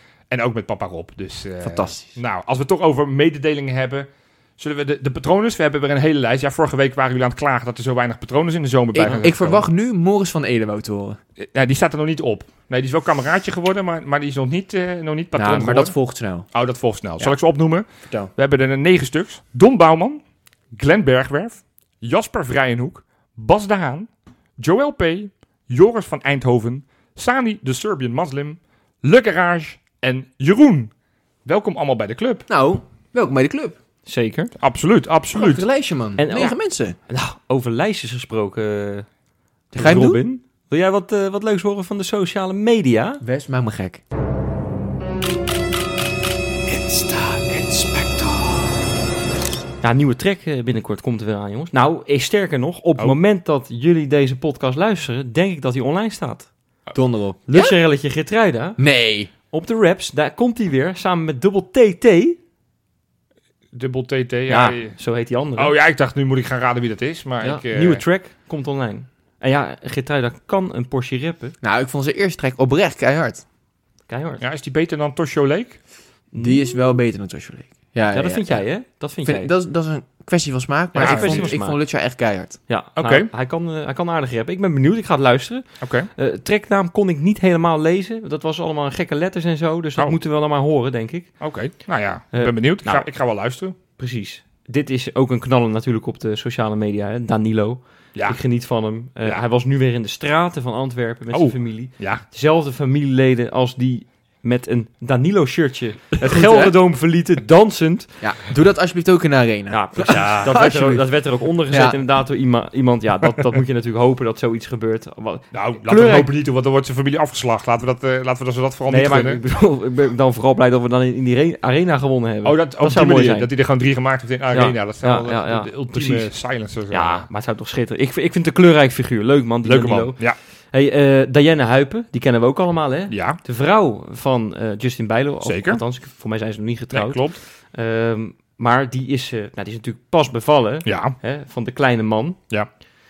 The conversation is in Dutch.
En ook met papa Rob. Dus, eh, Fantastisch. Nou, als we het toch over mededelingen hebben. Zullen we de, de patronen? We hebben weer een hele lijst. Ja, vorige week waren jullie aan het klagen dat er zo weinig patronen in de zomer bij Ik, gaan ik komen. verwacht nu Morris van Edewoud te horen. Eh, nou, die staat er nog niet op. Nee, die is wel kameraadje geworden, maar, maar die is nog niet, eh, nog niet patroon. Nou, maar dat geworden. volgt snel. Oh, dat volgt snel. Zal ik ze opnoemen? Vertel. We hebben er negen stuks. Don Bouwman, Glenn Bergwerf, Jasper Vrijenhoek, Bas de Haan, Joel P., Joris van Eindhoven, Sani de Serbian Muslim, Le Garage en Jeroen. Welkom allemaal bij de club. Nou, welkom bij de club. Zeker. Absoluut, absoluut. Prachtig lijstje, man. En- Negen ja. mensen. Nou, over lijstjes gesproken, eh, Ga je hem doen? Robin. Wil jij wat, eh, wat leuks horen van de sociale media? Wes, maak me gek. Ja, een nieuwe track eh, binnenkort komt er weer aan, jongens. Nou, eh, sterker nog, op het Oh. moment dat jullie deze podcast luisteren, denk ik dat hij online staat. Donder op. Luxerelletje Gertruida, Nee. op de raps, daar komt hij weer, samen met Dubbel TT. Dubbel TT. Ja, Ja. zo heet die andere. Oh ja, ik dacht nu moet ik gaan raden wie dat is. Maar Ja, ik, eh, Nieuwe track komt online. En ja, Gertruida kan een Porsche rappen. Nou, ik vond zijn eerste track oprecht keihard. Keihard. ja, is die beter dan Tosho Lake? Die is wel beter dan Treasure Lake. Ja, Ja, dat vind jij, hè? Dat vind, jij. Vind- dat, is- dat is een kwestie van smaak, maar Ja, ik, kwestie vond, van ik smaak. vond Lucha echt keihard. Ja, Oké. nou, hij, kan, eh, hij kan aardig rappen. Ik ben benieuwd, ik ga het luisteren. Oké. Eh treknaam kon ik niet helemaal lezen. Dat was allemaal gekke letters en zo. Dus dat Oh. moeten we dan maar horen, denk ik. Oké, nou ja, ik Eh, ben benieuwd. Ik, nou. ga, ik ga wel luisteren. Precies. Dit is ook een knaller natuurlijk op de sociale media. Hè? Danilo. Ja, Ik geniet van hem. Eh, Ja. Hij was nu weer in de straten van Antwerpen met Oh. zijn familie. ja. Dezelfde familieleden als die met een Danilo-shirtje het hè? Gelderdoom verlieten, dansend. Ja, doe dat alsjeblieft ook in de Nou, arena. Ja, precies. Dat, werd er ook, Alsjeblieft. dat werd er ook onder gezet Ja. inderdaad door ima- iemand. Ja, dat, dat moet je natuurlijk hopen dat zoiets gebeurt. Wat- Nou, laten we Kleurrijk. het hopen niet doen, want dan wordt zijn familie afgeslacht. Laten we dat, eh, laten we dat, ze dat vooral Nee, niet maar gunnen. ik, bedoel, ik ben dan vooral blij dat we dan in in die re- arena gewonnen hebben. Oh, dat, op zou die mooi manier, zijn. dat hij er gewoon drie gemaakt heeft in Arena. Dat zou ja, wel ja, de- ja, de ultieme precies. silencer zijn. Ja, maar het zou toch schitteren. Ik, vind- ik vind het een kleurrijk figuur. Leuk man, die Leuke Danilo. man. Ja, Hey, eh, Diana Huipen, die kennen we ook allemaal, hè? ja. De vrouw van eh, Justin Bijlo. of- Zeker. Althans, ik- voor mij zijn ze nog niet Nee, getrouwd. klopt. Ehm, maar die is, eh, nou, die is natuurlijk pas bevallen Ja, hè, van de kleine man. Ja.